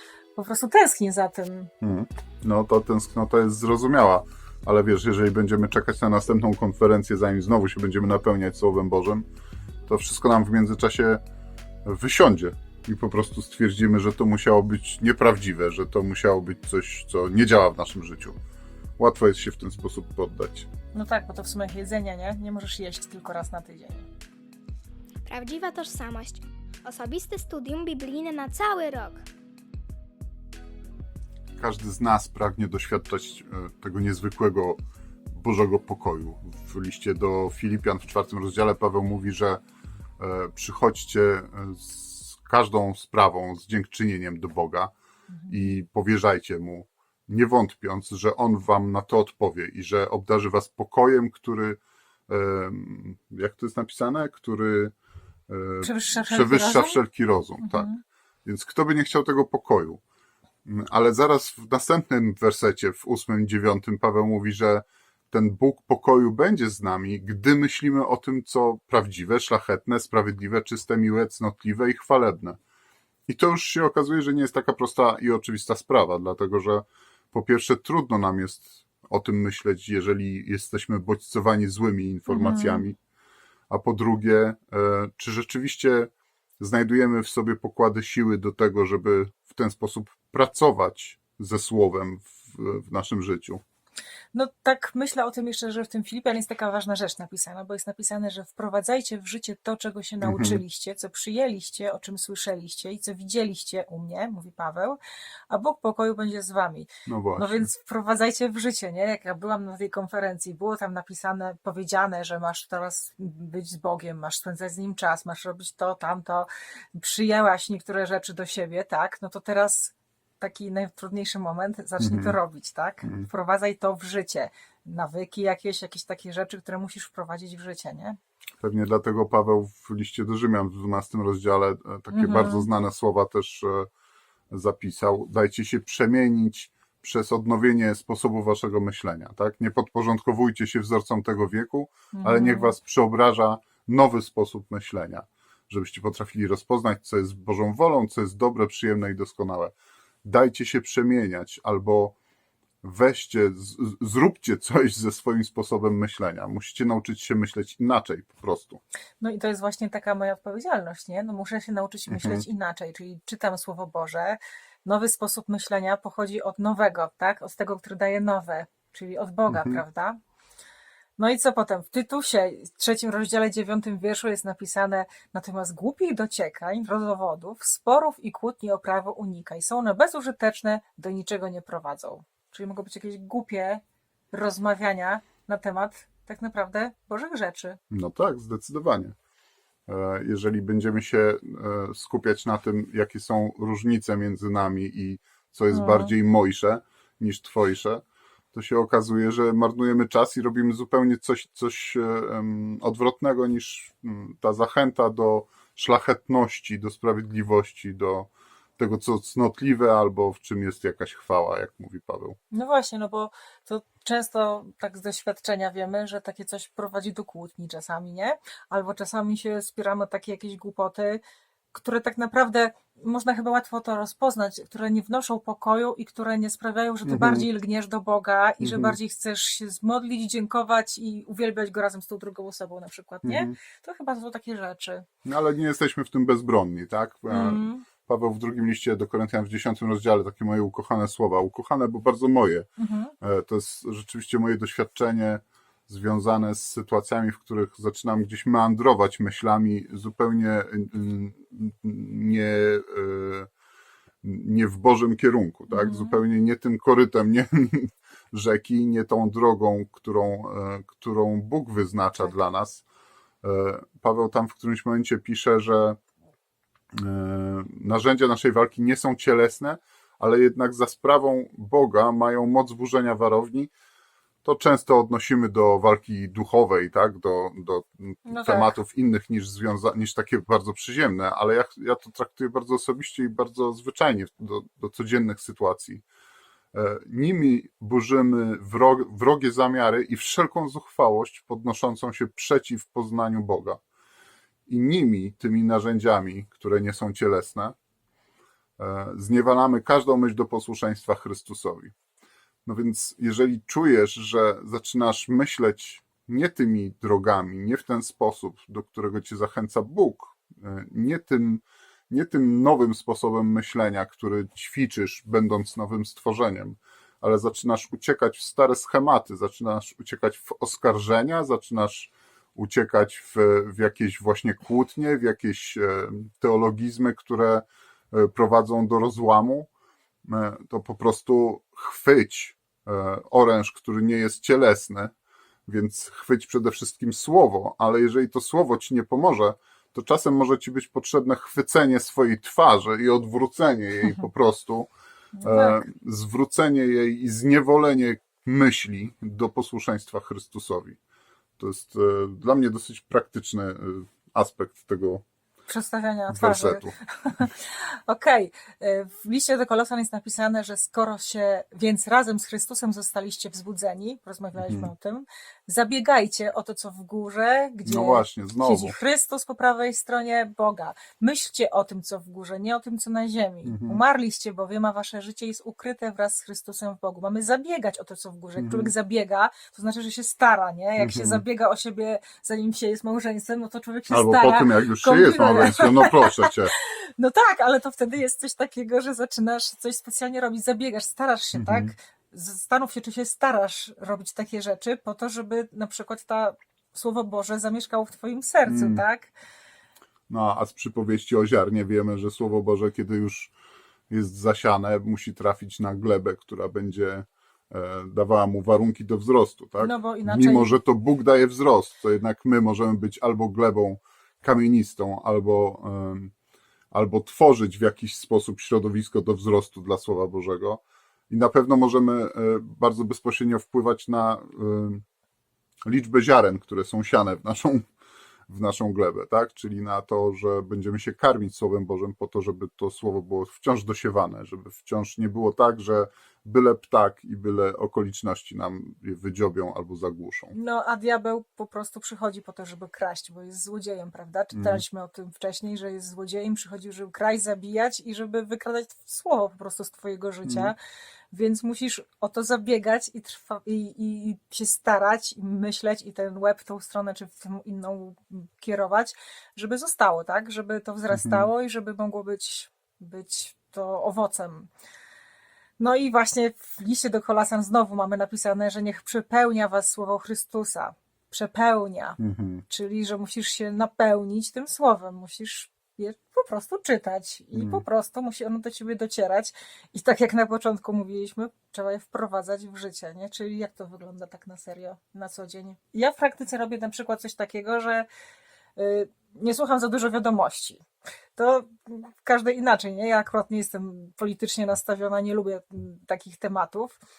Po prostu tęsknię za tym. Mhm. No to tęsknota jest zrozumiała, ale wiesz, jeżeli będziemy czekać na następną konferencję, zanim znowu się będziemy napełniać Słowem Bożym, to wszystko nam w międzyczasie wysiądzie i po prostu stwierdzimy, że to musiało być nieprawdziwe, że to musiało być coś, co nie działa w naszym życiu. Łatwo jest się w ten sposób poddać. No tak, bo to w sumie jak jedzenie, nie? Nie możesz jeść tylko raz na tydzień. Prawdziwa tożsamość. Osobiste studium biblijne na cały rok. Każdy z nas pragnie doświadczać e, tego niezwykłego Bożego pokoju. W liście do Filipian w czwartym rozdziale Paweł mówi, że e, przychodźcie e, z każdą sprawą, z dziękczynieniem do Boga i powierzajcie Mu, nie wątpiąc, że On Wam na to odpowie i że obdarzy Was pokojem, który, jak to jest napisane, który e, Przewyższa wszelki przewyższa rozum? wszelki rozum. Mhm. Tak. Więc kto by nie chciał tego pokoju? Mm, Ale zaraz w następnym wersecie, w ósmym dziewiątym, Paweł mówi, że ten Bóg pokoju będzie z nami, gdy myślimy o tym, co prawdziwe, szlachetne, sprawiedliwe, czyste, miłe, cnotliwe i chwalebne. I to już się okazuje, że nie jest taka prosta i oczywista sprawa, dlatego że po pierwsze trudno nam jest o tym myśleć, jeżeli jesteśmy bodźcowani złymi informacjami, a po drugie, e, czy rzeczywiście znajdujemy w sobie pokłady siły do tego, żeby w ten sposób pracować ze słowem w, w naszym życiu. No tak myślę o tym jeszcze, że w tym Filipian jest taka ważna rzecz napisana, bo jest napisane, że wprowadzajcie w życie to, czego się Mhm. nauczyliście, co przyjęliście, o czym słyszeliście i co widzieliście u mnie, mówi Paweł, a Bóg pokoju będzie z wami. No właśnie. No więc wprowadzajcie w życie, nie? Jak ja byłam na tej konferencji, było tam napisane, powiedziane, że masz teraz być z Bogiem, masz spędzać z Nim czas, masz robić to, tamto, przyjęłaś niektóre rzeczy do siebie, tak? No to teraz taki najtrudniejszy moment, zacznij Mhm. to robić, tak? Mhm. Wprowadzaj to w życie. Nawyki jakieś, jakieś takie rzeczy, które musisz wprowadzić w życie, nie? Pewnie dlatego Paweł w liście do Rzymian w 12 rozdziale e, takie Mhm. bardzo znane słowa też e, zapisał. Dajcie się przemienić przez odnowienie sposobu waszego myślenia. Tak? Nie podporządkowujcie się wzorcom tego wieku, ale niech was przeobraża nowy sposób myślenia, żebyście potrafili rozpoznać, co jest Bożą wolą, co jest dobre, przyjemne i doskonałe. Dajcie się przemieniać albo weźcie, z, zróbcie coś ze swoim sposobem myślenia. Musicie nauczyć się myśleć inaczej po prostu. No i to jest właśnie taka moja odpowiedzialność, nie? No muszę się nauczyć Mhm. myśleć inaczej, czyli czytam Słowo Boże. Nowy sposób myślenia pochodzi od nowego, tak? Od tego, który daje nowe, czyli od Boga, Mhm. prawda? No i co potem? W Tytusie, w trzecim rozdziale, dziewiątym wierszu jest napisane natomiast głupich dociekań, rozwodów, sporów i kłótni o prawo unikaj. Są one bezużyteczne, do niczego nie prowadzą. Czyli mogą być jakieś głupie rozmawiania na temat tak naprawdę Bożych rzeczy. No tak, zdecydowanie. E, Jeżeli będziemy się e, skupiać na tym, jakie są różnice między nami i co jest No. bardziej mojsze niż twojsze, to się okazuje, że marnujemy czas i robimy zupełnie coś, coś e, odwrotnego niż mm, ta zachęta do szlachetności, do sprawiedliwości, do tego, co cnotliwe albo w czym jest jakaś chwała, jak mówi Paweł. No właśnie, no bo to często tak z doświadczenia wiemy, że takie coś prowadzi do kłótni czasami, nie? Albo czasami się spieramy takie jakieś głupoty, które tak naprawdę można chyba łatwo to rozpoznać, które nie wnoszą pokoju i które nie sprawiają, że ty Mhm. bardziej lgniesz do Boga i że Mhm. bardziej chcesz się zmodlić, dziękować i uwielbiać Go razem z tą drugą osobą na przykład, nie? Mhm. To chyba są takie rzeczy. No, ale nie jesteśmy w tym bezbronni, tak? E, Paweł w drugim liście do Koryntian w dziesiątym rozdziale, takie moje ukochane słowa. Ukochane, bo bardzo moje. mhm. E, To jest rzeczywiście moje doświadczenie związane z sytuacjami, w których zaczynam gdzieś meandrować myślami zupełnie nie, e, nie w Bożym kierunku, tak? Mhm. Zupełnie nie tym korytem, nie rzeki, nie tą drogą, którą, e, którą Bóg wyznacza Tak. dla nas. E, Paweł tam w którymś momencie pisze, że narzędzia naszej walki nie są cielesne, ale jednak za sprawą Boga mają moc burzenia warowni. To często odnosimy do walki duchowej, tak? do, do No tak. tematów innych niż, związa- niż takie bardzo przyziemne, ale ja, ja to traktuję bardzo osobiście i bardzo zwyczajnie do, do codziennych sytuacji. E, Nimi burzymy wro- wrogie zamiary i wszelką zuchwałość podnoszącą się przeciw poznaniu Boga. I nimi, tymi narzędziami, które nie są cielesne, e, zniewalamy każdą myśl do posłuszeństwa Chrystusowi. No więc, jeżeli czujesz, że zaczynasz myśleć nie tymi drogami, nie w ten sposób, do którego cię zachęca Bóg, e, nie tym, nie tym nowym sposobem myślenia, który ćwiczysz, będąc nowym stworzeniem, ale zaczynasz uciekać w stare schematy, zaczynasz uciekać w oskarżenia, zaczynasz uciekać w, w jakieś właśnie kłótnie, w jakieś e, teologizmy, które e, prowadzą do rozłamu, to po prostu chwyć oręż, który nie jest cielesny, więc chwyć przede wszystkim słowo, ale jeżeli to słowo ci nie pomoże, to czasem może ci być potrzebne chwycenie swojej twarzy i odwrócenie jej po prostu, No e, tak. zwrócenie jej i zniewolenie myśli do posłuszeństwa Chrystusowi. To jest e, dla mnie dosyć praktyczny e, aspekt tego Przestawiania twarzy. Okej, y, w liście do Kolosan jest napisane, że skoro się więc razem z Chrystusem zostaliście wzbudzeni, rozmawialiśmy Mhm. o tym, zabiegajcie o to, co w górze, gdzie No właśnie, siedzi Chrystus po prawej stronie Boga. Myślcie o tym, co w górze, nie o tym, co na ziemi. Mhm. Umarliście bowiem, a wasze życie jest ukryte wraz z Chrystusem w Bogu. Mamy zabiegać o to, co w górze. Jak Mhm. człowiek zabiega, to znaczy, że się stara, nie? Jak się Mhm. zabiega o siebie, zanim się jest małżeństwem, no to człowiek się Albo stara. po tym, jak już się jest kombinuje. No proszę cię. No tak, ale to wtedy jest coś takiego, że zaczynasz coś specjalnie robić, zabiegasz, starasz się, Mhm. tak? Zastanów się, czy się starasz robić takie rzeczy po to, żeby na przykład ta Słowo Boże zamieszkało w twoim sercu, Mm. tak? No, a z przypowieści o ziarnie wiemy, że Słowo Boże, kiedy już jest zasiane, musi trafić na glebę, która będzie e, dawała mu warunki do wzrostu, tak? No bo inaczej... Mimo, że to Bóg daje wzrost, to jednak my możemy być albo glebą kamienistą, albo, albo tworzyć w jakiś sposób środowisko do wzrostu dla Słowa Bożego. I na pewno możemy e, bardzo bezpośrednio wpływać na liczbę ziaren, które są siane w naszą, w naszą glebę, tak? Czyli na to, że będziemy się karmić Słowem Bożym po to, żeby to Słowo było wciąż dosiewane, żeby wciąż nie było tak, że byle ptak i byle okoliczności nam je wydziobią albo zagłuszą. No, a diabeł po prostu przychodzi po to, żeby kraść, bo jest złodziejem, prawda? Mhm. Czytaliśmy o tym wcześniej, że jest złodziejem, przychodził, żeby kraść, zabijać i żeby wykradać słowo po prostu z twojego życia. Mhm. Więc musisz o to zabiegać i, trwa, i, i, i się starać, i myśleć, i ten łeb w tą stronę, czy w tą inną kierować, żeby zostało, tak? Żeby to wzrastało Mhm. i żeby mogło być, być to owocem. No i właśnie w liście do Kolasan znowu mamy napisane, że niech przepełnia was słowo Chrystusa. Przepełnia, Mhm. czyli że musisz się napełnić tym słowem, musisz je po prostu czytać i Mm. po prostu musi ono do ciebie docierać. I tak jak na początku mówiliśmy, trzeba je wprowadzać w życie, nie? Czyli jak to wygląda tak na serio, na co dzień. Ja w praktyce robię na przykład coś takiego, że y, nie słucham za dużo wiadomości. To każdy inaczej, nie? Ja akurat nie jestem politycznie nastawiona, nie lubię mm, takich tematów.